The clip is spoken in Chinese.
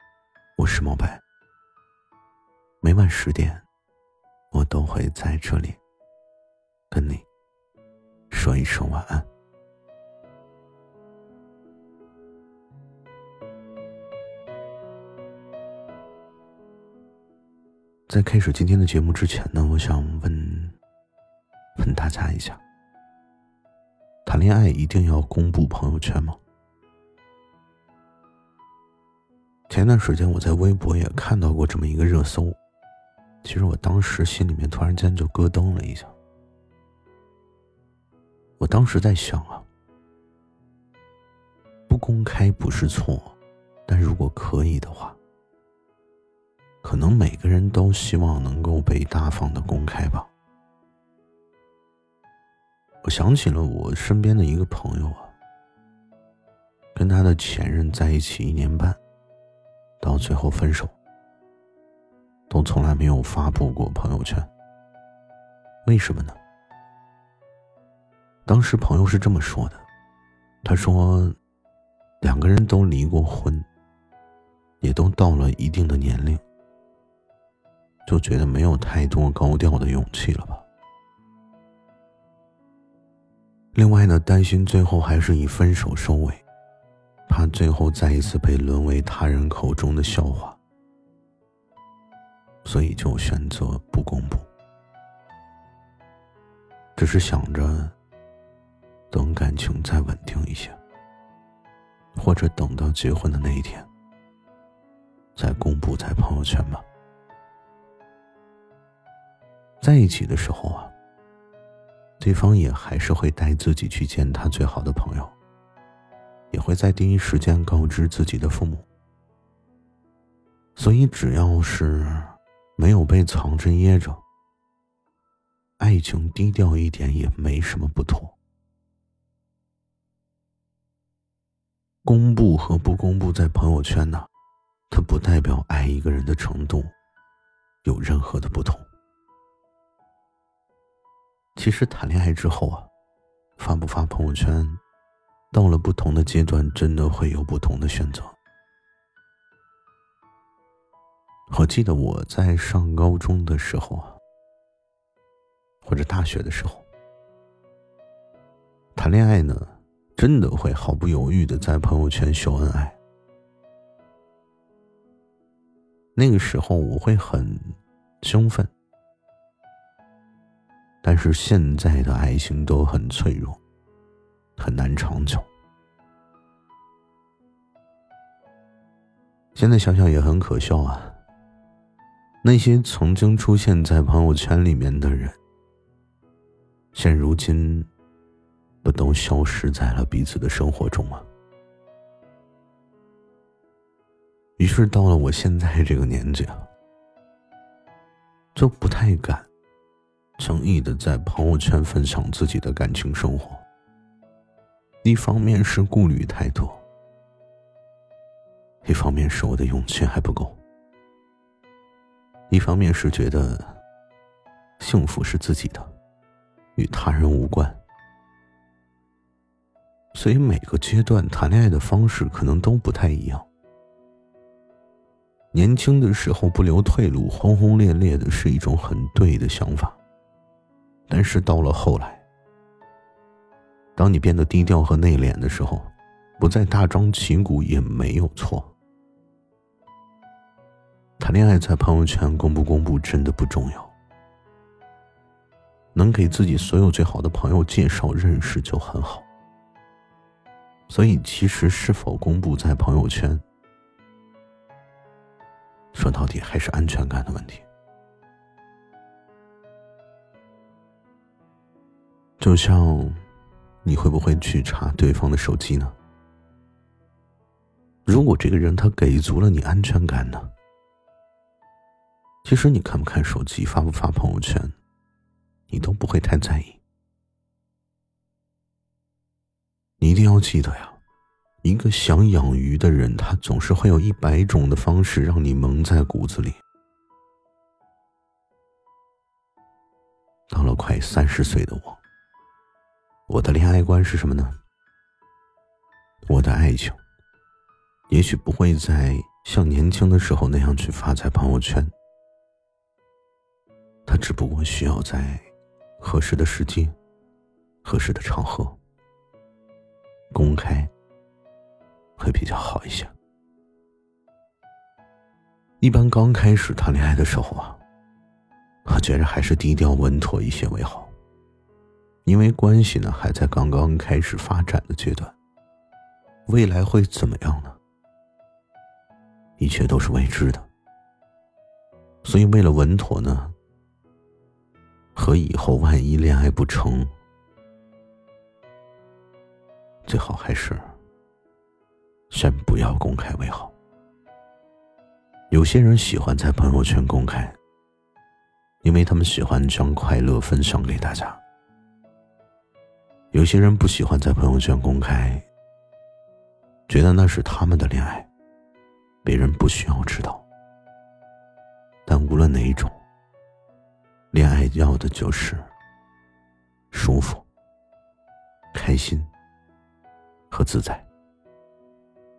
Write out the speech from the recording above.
我是猫白。每晚十点，我都会在这里跟你说一声晚安。在开始今天的节目之前呢，我想问问大家一下：谈恋爱一定要公布朋友圈吗？前段时间我在微博也看到过这么一个热搜，其实我当时心里面突然间就咯噔了一下。我当时在想啊，不公开不是错，但如果可以的话，可能每个人都希望能够被大方的公开吧。我想起了我身边的一个朋友啊，跟他的前任在一起一年半。到最后分手，都从来没有发布过朋友圈。为什么呢？当时朋友是这么说的，他说，两个人都离过婚，也都到了一定的年龄，就觉得没有太多高调的勇气了吧。另外呢，担心最后还是以分手收尾。最后再一次被沦为他人口中的笑话，所以就选择不公布，只是想着等感情再稳定一些，或者等到结婚的那一天再公布在朋友圈吧。在一起的时候啊，对方也还是会带自己去见他最好的朋友。也会在第一时间告知自己的父母，所以只要是没有被藏着掖着，爱情低调一点也没什么不妥。公布和不公布在朋友圈呢，它不代表爱一个人的程度有任何的不同。其实谈恋爱之后啊，发不发朋友圈？到了不同的阶段，真的会有不同的选择。我记得我在上高中的时候啊，或者大学的时候，谈恋爱呢，真的会毫不犹豫的在朋友圈秀恩爱。那个时候我会很兴奋，但是现在的爱情都很脆弱。很难长久。现在想想也很可笑啊。那些曾经出现在朋友圈里面的人，现如今不都消失在了彼此的生活中吗？于是到了我现在这个年纪啊，就不太敢轻易的在朋友圈分享自己的感情生活。一方面是顾虑太多，一方面是我的勇气还不够，一方面是觉得幸福是自己的，与他人无关。所以每个阶段谈恋爱的方式可能都不太一样。年轻的时候不留退路，轰轰烈烈的是一种很对的想法，但是到了后来。当你变得低调和内敛的时候，不再大张旗鼓也没有错。谈恋爱在朋友圈公不公布真的不重要，能给自己所有最好的朋友介绍认识就很好。所以，其实是否公布在朋友圈，说到底还是安全感的问题。就像。你会不会去查对方的手机呢？如果这个人他给足了你安全感呢？其实你看不看手机、发不发朋友圈，你都不会太在意。你一定要记得呀，一个想养鱼的人，他总是会有一百种的方式让你蒙在鼓子里。到了快三十岁的我。我的恋爱观是什么呢？我的爱情也许不会再像年轻的时候那样去发在朋友圈。他只不过需要在合适的时机、合适的场合公开，会比较好一些。一般刚开始谈恋爱的时候啊，我觉着还是低调稳妥一些为好，因为关系呢还在刚刚开始发展的阶段。未来会怎么样呢？一切都是未知的，所以为了稳妥呢。和以后万一恋爱不成，最好还是先不要公开为好。有些人喜欢在朋友圈公开，因为他们喜欢将快乐分享给大家；有些人不喜欢在朋友圈公开，觉得那是他们的恋爱，别人不需要知道。但无论哪一种。恋爱要的就是舒服、开心和自在，